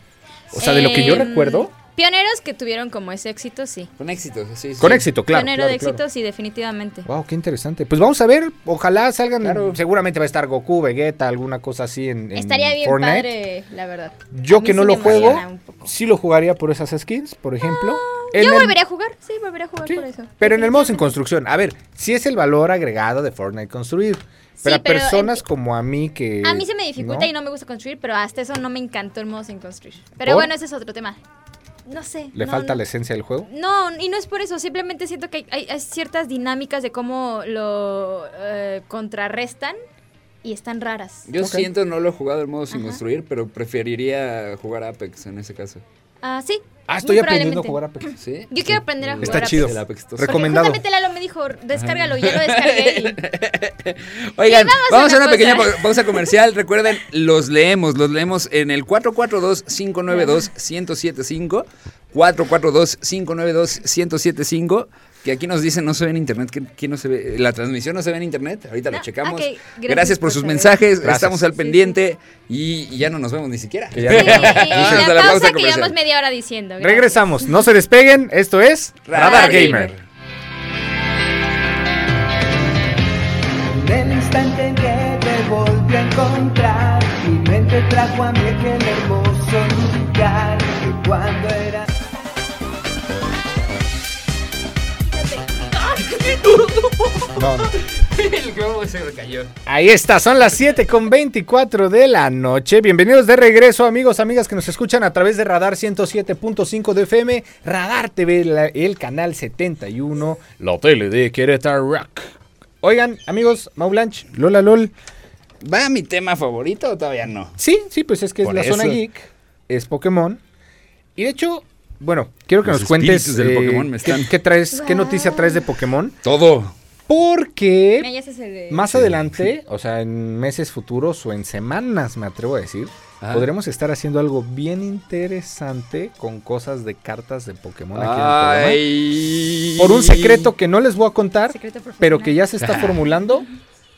O sea, de lo que yo Em, recuerdo, Pioneros que tuvieron como ese éxito, sí. Con éxito, sí. sí. con éxito, claro. Pionero claro, de claro. éxito, sí, definitivamente. Wow, qué interesante. Pues vamos a ver, ojalá salgan, Claro. seguramente va a estar Goku, Vegeta, alguna cosa así en, en Estaría bien Fortnite. padre, la verdad. A Yo mí que no sí lo me juego, emociona un poco. Ah, sí lo jugaría por esas skins, por ejemplo. En Yo el- volvería a jugar, sí, volvería a jugar Sí, por eso. Pero en el modo sin construcción, a ver, sí es el valor agregado de Fortnite construir. Pero a pero en- personas como a mí que. A mí se me dificulta y no me gusta construir, pero hasta eso no me encantó el modo sin construir. Pero ¿Por? bueno, ese es otro tema. No sé. ¿Le no, falta no. la esencia del juego? No, y no es por eso, simplemente siento que hay, hay- hay ciertas dinámicas de cómo lo eh, contrarrestan y están raras. Yo Ok. siento no lo he jugado en modo sin Ajá. construir, pero preferiría jugar Apex en ese caso. Ah, sí. Ah, estoy muy aprendiendo a probablemente. jugar a Apex. ¿Sí? Yo quiero aprender a El- jugar Está Apex. chido. el Apex dos. Reco- Porque Recomendado. justamente Lalo me dijo, descárgalo, ya lo descargué. y- Oigan, Y vamos vamos a a una una pequeña cosa. pa- pausa comercial. Recuerden, los leemos, los leemos en el 442-592-1075. 442-592-1075. Que aquí nos dicen, no se ve en internet. que no se ve? La transmisión no se ve en internet. Ahorita lo No, checamos. ok, gracias, gracias por por sus saber. mensajes. Gracias. Estamos al Sí, pendiente y, y ya no nos vemos ni siquiera. Que ya- Sí, Vamos a la la pausa pausa que comercial. llevamos media hora diciendo. gracias. Regresamos, no se despeguen, esto es Radar Radar Gamer. Gamer. Del instante en que te volví a encontrar, mi mente trajo a mí aquel hermoso lugar que cuando era. No, no. El globo se me cayó. Ahí está, son las 7 con 24 de la noche. Bienvenidos de regreso, amigos, amigas que nos escuchan a través de Radar 107.5 de FM, Radar TV, la- el canal 71, la tele de Querétaro Rock. Oigan, amigos, Maulanch, Lola Lol. ¿Va mi tema favorito o todavía no? Sí, sí, pues es que es Por la zona eso. geek, es Pokémon. Y de hecho, bueno, quiero que Los nos cuentes espíritus del eh, Pokémon me qué- están- qué traes, qué noticia Wow. traes de Pokémon. Todo. Porque Mira, ya se se le- Más adelante, o sea, en meses futuros o en semanas, me atrevo a decir, Ah. podremos estar haciendo algo bien interesante con cosas de cartas de Pokémon aquí en el programa. Ay. Por un secreto que no les voy a contar, Secreto profesional. pero que ya se está formulando,